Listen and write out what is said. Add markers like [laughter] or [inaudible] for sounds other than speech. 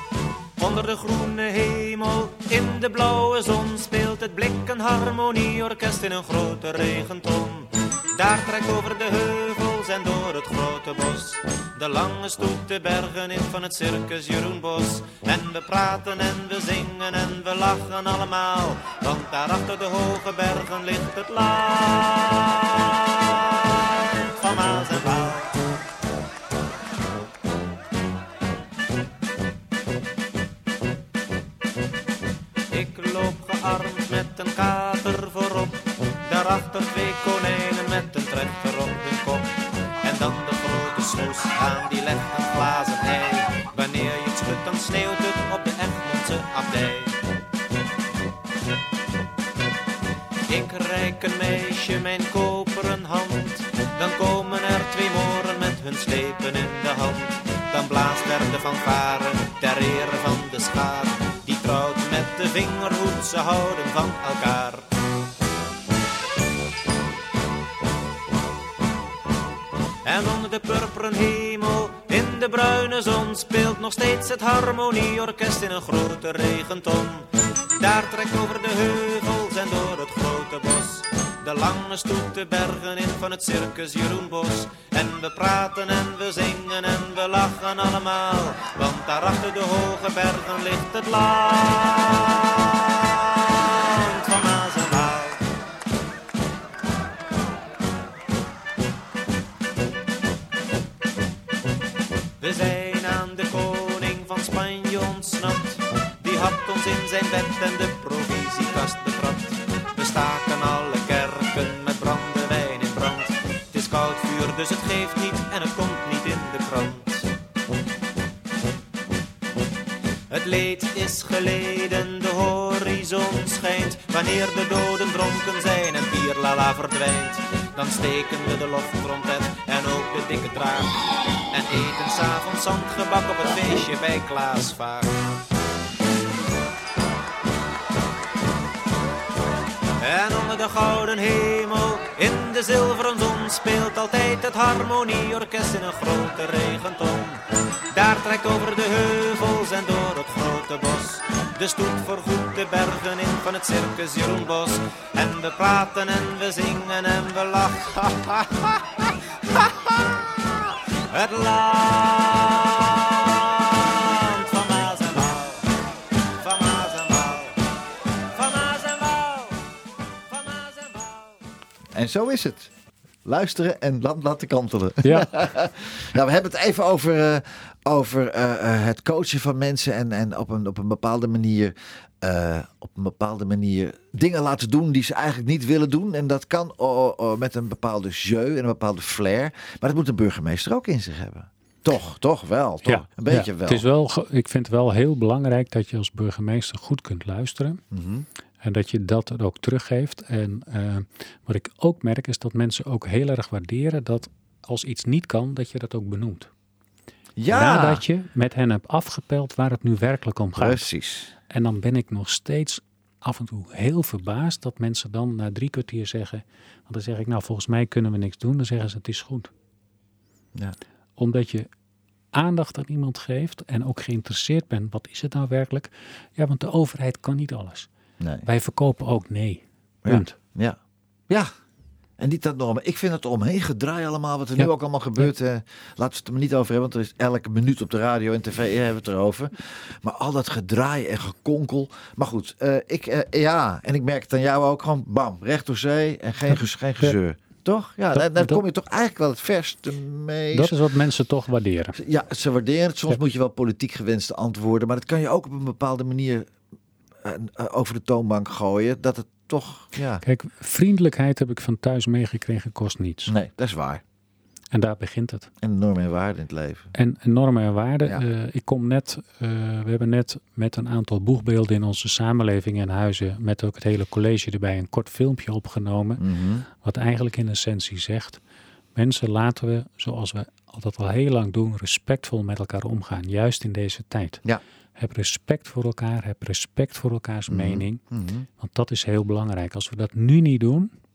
Onder de groene hemel, in de blauwe zon speelt het blik een harmonieorkest in een grote regenton. Daar trekt over de heuvels en door het grote bos de lange stoet de bergen in van het circus Jeroen Bos. En we praten en we zingen en we lachen allemaal, want daar achter de hoge bergen ligt het land van Maas en Waal. Ik loop gearmd met een kater voorop. Daarachter twee konijnen met aan die legt een glazen ei. Wanneer je het schudt, dan sneeuwt het op de Egmondse abdij. Ik reik een meisje mijn koperen hand. Dan komen er twee moren met hun slepen in de hand. Dan blaast er de fanfare ter ere van de schaar. Die trouwt met de vingerhoed, ze houden van elkaar. En onder de purperen hemel, in de bruine zon, speelt nog steeds het harmonieorkest in een grote regenton. Daar trekt over de heuvels en door het grote bos. De lange stoet de bergen in van het circus Jeroen Bos. En we praten en we zingen en we lachen allemaal. Want daar achter de hoge bergen ligt het land Die had ons in zijn bed en de provisiekast betrapt. We staken alle kerken met brandewijn in brand. Het is koud vuur, dus het geeft niet en het komt niet in de krant. Het leed is geleden, de horizon schijnt. Wanneer de doden dronken zijn en bierlala verdwijnt. Dan steken we de loftrompet de dikke draak. En eten s'avonds zandgebak op het feestje bij Klaas. En onder de gouden hemel, in de zilveren zon, speelt altijd het harmonieorkest in een grote regenton. Daar trekt over de heuvels en door het grote bos. De stoet voorgoed de bergen in van het circus Jeroen Bos. En we praten en we zingen en we lachen. [laughs] [laughs] Het land van Maas en Waal. Van Maas en Waal. Van Maas en Waal. Van Maas en Waal. En zo is het. Luisteren en land laten kantelen. Ja, [laughs] Nou, we hebben het even over, eh, over eh, eh, het coachen van mensen en, en op, een, op een bepaalde manier. Eh, op een bepaalde manier dingen laten doen die ze eigenlijk niet willen doen. En dat kan oh, oh, met een bepaalde jeu en een bepaalde flair. Maar dat moet een burgemeester ook in zich hebben. Toch, toch wel. Toch? ja, een beetje ja. wel. Het is wel. Ik vind het wel heel belangrijk dat je als burgemeester goed kunt luisteren. Mhm. En dat je dat ook teruggeeft. En eh, wat ik ook merk is dat mensen ook heel erg waarderen dat als iets niet kan, dat je dat ook benoemt. Ja. Nadat je met hen hebt afgepeld waar het nu werkelijk om gaat. Precies. En dan ben ik nog steeds af en toe heel verbaasd dat mensen dan na drie kwartier zeggen. Want dan zeg ik, nou volgens mij kunnen we niks doen. Dan zeggen ze het is goed. Ja. Omdat je aandacht aan iemand geeft en ook geïnteresseerd bent. Wat is het nou werkelijk? Ja, want de overheid kan niet alles. Nee. Wij verkopen ook nee. Ja. Punt. Ja. Ja. En niet dat norm. Ik vind het omheen gedraai allemaal, wat er Ja. nu ook allemaal gebeurt. eh, laten we het er niet over hebben, want er is elke minuut op de radio en tv eh, hebben we het erover. Maar al dat gedraai en gekonkel. Maar goed, eh, ik, eh, ja, en ik merk het aan jou ook gewoon, bam, recht door zee en geen, ge- geen gezeur. Toch? Ja, Dat- daar, daar dat- kom je toch eigenlijk wel het verste mee. Dat is wat mensen toch waarderen. Ja, ze waarderen het. Soms Ja. moet je wel politiek gewenste antwoorden. Maar dat kan je ook op een bepaalde manier eh, over de toonbank gooien. Dat het toch, ja... Kijk, vriendelijkheid heb ik van thuis meegekregen, kost niets. Nee, dat is waar. En daar begint het. En normen en waarden in het leven. En en normen en waarden. Ja. eh, ik kom net, eh, we hebben net met een aantal boegbeelden in onze samenleving en huizen, met ook het hele college erbij, een kort filmpje opgenomen. Mhm. Wat eigenlijk in essentie zegt: mensen laten we, zoals we altijd al heel lang doen, respectvol met elkaar omgaan. Juist in deze tijd. Ja. Heb respect voor elkaar, heb respect voor elkaars mening. Mhm. Want dat is heel belangrijk. Als we dat nu niet doen,